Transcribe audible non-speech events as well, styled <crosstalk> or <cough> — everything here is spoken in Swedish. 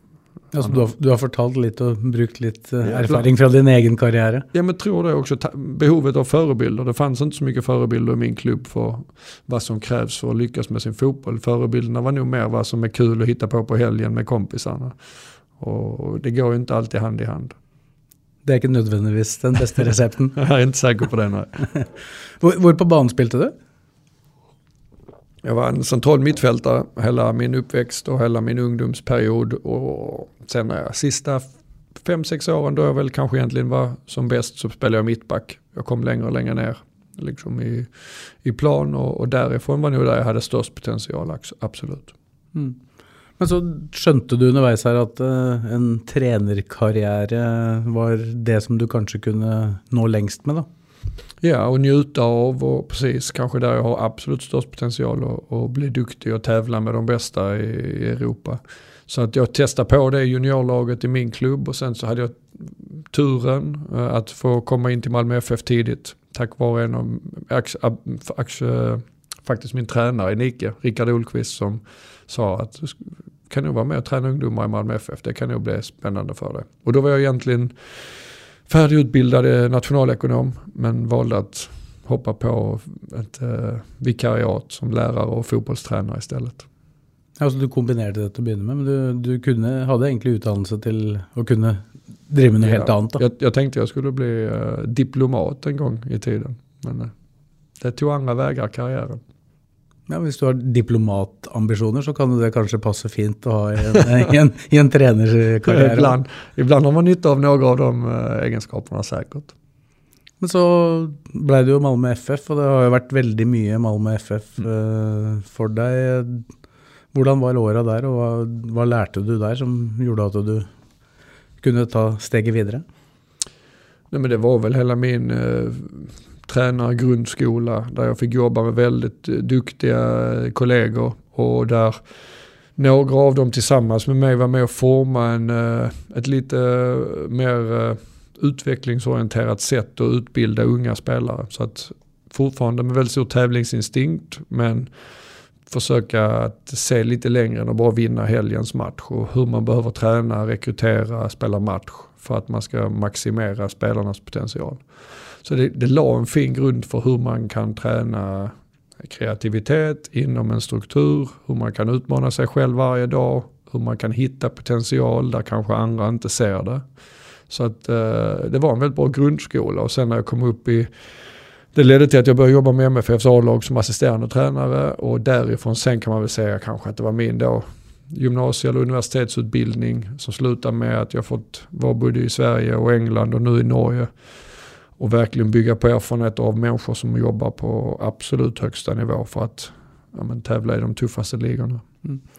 Altså, du, har, du har fortalt litt og brukt litt eh, erfaring fra din egen karriere. Ja men tror det också, behovet av förebilder. Det fanns inte så mycket förebilder i min klubb för vad som krävs för att lyckas med sin fotboll. Förebilderna var nog mer vad som är kul att hitta på på helgen med kompisarna. Och det går ju inte alltid hand i hand. Det er ikke nødvendigvis den beste resepten. <laughs> Jag är inte säker på det <laughs> hvor på banen spilte du? Jag var en central mittfältare hela min uppväxt och hela min ungdomsperiod. Och sen när jag sista fem, sex åren då jag väl kanske egentligen var som bäst så spelade jag mittback. Jag kom längre och längre ner liksom i, i plan och, och därifrån var nog där jag hade störst potential, absolut. Mm. Men så skjønte du underveis her at eh, en trenerkarriere eh, var det som du kanskje kunne nå längst med, da? Ja, och njuta av och precis kanske där jag har absolut störst potential att bli duktig och tävla med de bästa i, i Europa. Så att jag testade på det juniorlaget i min klubb och sen så hade jag turen eh, att få komma in till Malmö FF tidigt. Tack vare en av, ax, ax, eh, faktiskt min tränare i Nike, Rickard Olqvist som sa att du kan nog vara med och träna ungdomar i Malmö FF, det kan nog bli spännande för dig. Och då var jag egentligen färdigutbildad eh, nationalekonom men valde att hoppa på ett eh, vikariat som lärare och fotbollstränare istället. Altså Du kombinerte det til å begynne med, men du, du kunne, hadde egentlig utdannelse til å kunne drive med helt Ja, annet. da. Jag, jag tänkte jag skulle bli eh, diplomat en gång i tiden. Men eh, det tog andra vägar karriären. Ja, Hvis du har diplomatambisjoner, så kan det kanskje passe fint å ha i en, en, en trenerkarriere. <laughs> ibland, ibland har man nytta av några av de eh, egenskaperna säkert. Men så blei det jo Malmö FF, og det har jo vært veldig mye Malmö FF Mm. eh, for deg. Hvordan var åra der, og hva, hva lærte du der som gjorde at du kunne ta steget videre? Nej, men det var väl hela min eh, tränargrundskola där jag fick jobba med väldigt eh, duktiga eh, kollegor och där några av dem tillsammans med mig var med och forma en, eh, ett lite mer utvecklingsorienterat sätt att utbilda unga spelare. Så att fortfarande med väldigt stor tävlingsinstinkt men försöka att se lite längre än att bara vinna helgens match och hur man behöver träna, rekrytera, spela match för att man ska maximera spelarnas potential. Så det, det la en fin grund för hur man kan träna kreativitet inom en struktur, hur man kan utmana sig själv varje dag, hur man kan hitta potential där kanske andra inte ser det. Så att eh, det var en väldigt bra grundskola och sen när jag kom upp i det ledde till att jag började jobba med MFFs A-lag som assisterande tränare och därifrån sen kan man väl säga kanske att det var min då gymnasie eller universitetsutbildning som slutade med att jag fått vara både i Sverige och England och nu i Norge och verkligen bygga på erfarenhet av människor som jobbar på absolut högsta nivå för att ja, men, tävla i de tuffaste ligorna. Mm.